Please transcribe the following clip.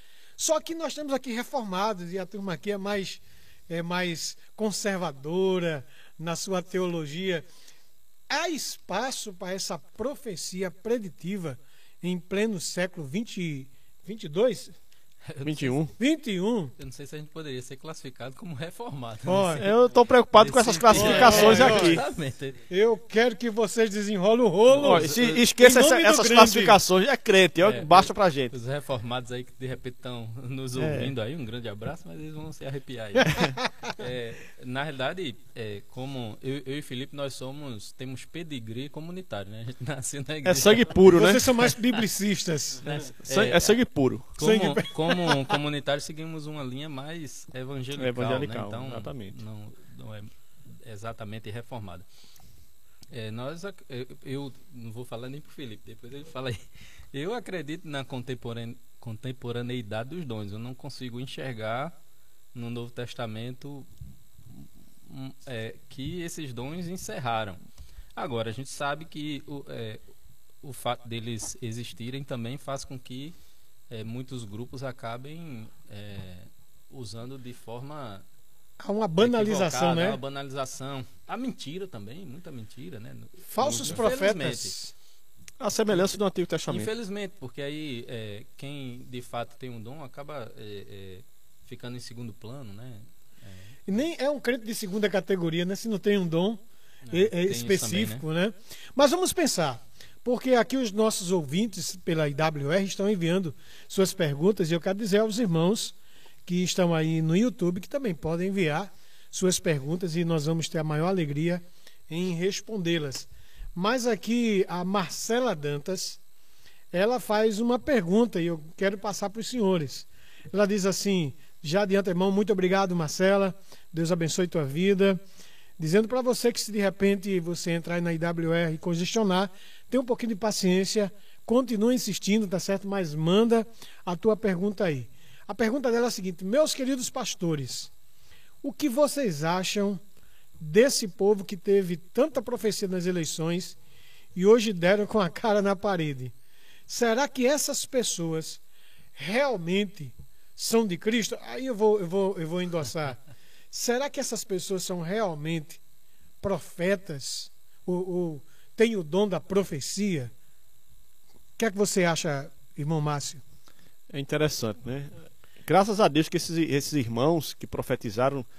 Só que nós temos aqui reformados, e a turma aqui é mais é mais conservadora na sua teologia. Há espaço para essa profecia preditiva em pleno século 20, 22? 21. 21. Eu não sei se a gente poderia ser classificado como reformado. Olha, eu estou preocupado com essas classificações olha, aqui. Exatamente. Eu quero que vocês desenrolem o rolo. Olha, se, esqueça essa, essas classificações, é crente, é, é basta pra gente. Os reformados aí que de repente estão nos é. ouvindo é. aí, um grande abraço, mas eles vão se arrepiar aí. é, na realidade, é, como eu, eu, e Felipe, nós somos, temos pedigree comunitário, né? A gente nasceu na igreja. É sangue puro, né? Vocês são mais biblicistas. É, é, sangue puro. Como, sangue... como comunitário, seguimos uma linha mais evangelical. evangelical, né? então, exatamente. Não, não é exatamente reformada. É, nós, eu, eu, não vou falar nem pro Felipe, depois ele fala aí. Eu acredito na contemporane, contemporaneidade dos dons. Eu não consigo enxergar no Novo Testamento é, que esses dons encerraram. Agora, a gente sabe que o, é, o fato deles existirem também faz com que é, muitos grupos acabem é, usando de forma Há uma banalização, né? Uma banalização. A mentira também, muita mentira, né? Falsos profetas. A semelhança do Antigo Testamento. Infelizmente, porque aí é, quem de fato tem um dom acaba é, é, ficando em segundo plano, né? E nem é um crente de segunda categoria, né? Se não tem um dom é, é específico, também, né? né? Mas vamos pensar, porque aqui os nossos ouvintes pela IWR estão enviando suas perguntas e eu quero dizer aos irmãos que estão aí no YouTube que também podem enviar suas perguntas e nós vamos ter a maior alegria em respondê-las. Mas aqui a Marcela Dantas, ela faz uma pergunta e eu quero passar para os senhores. Ela diz assim: já de antemão, muito obrigado, Marcela. Deus abençoe tua vida. Dizendo para você que se de repente você entrar na IWR e congestionar, tenha um pouquinho de paciência, continue insistindo, tá certo? Mas manda a tua pergunta aí. A pergunta dela é a seguinte: Meus queridos pastores, o que vocês acham desse povo que teve tanta profecia nas eleições e hoje deram com a cara na parede? Será que essas pessoas realmente são de Cristo? Aí eu vou, eu vou, eu vou endossar. Será que essas pessoas são realmente profetas? Ou, ou têm o dom da profecia? O que é que você acha, irmão Márcio? É interessante, né? Graças a Deus que esses, esses irmãos que profetizaram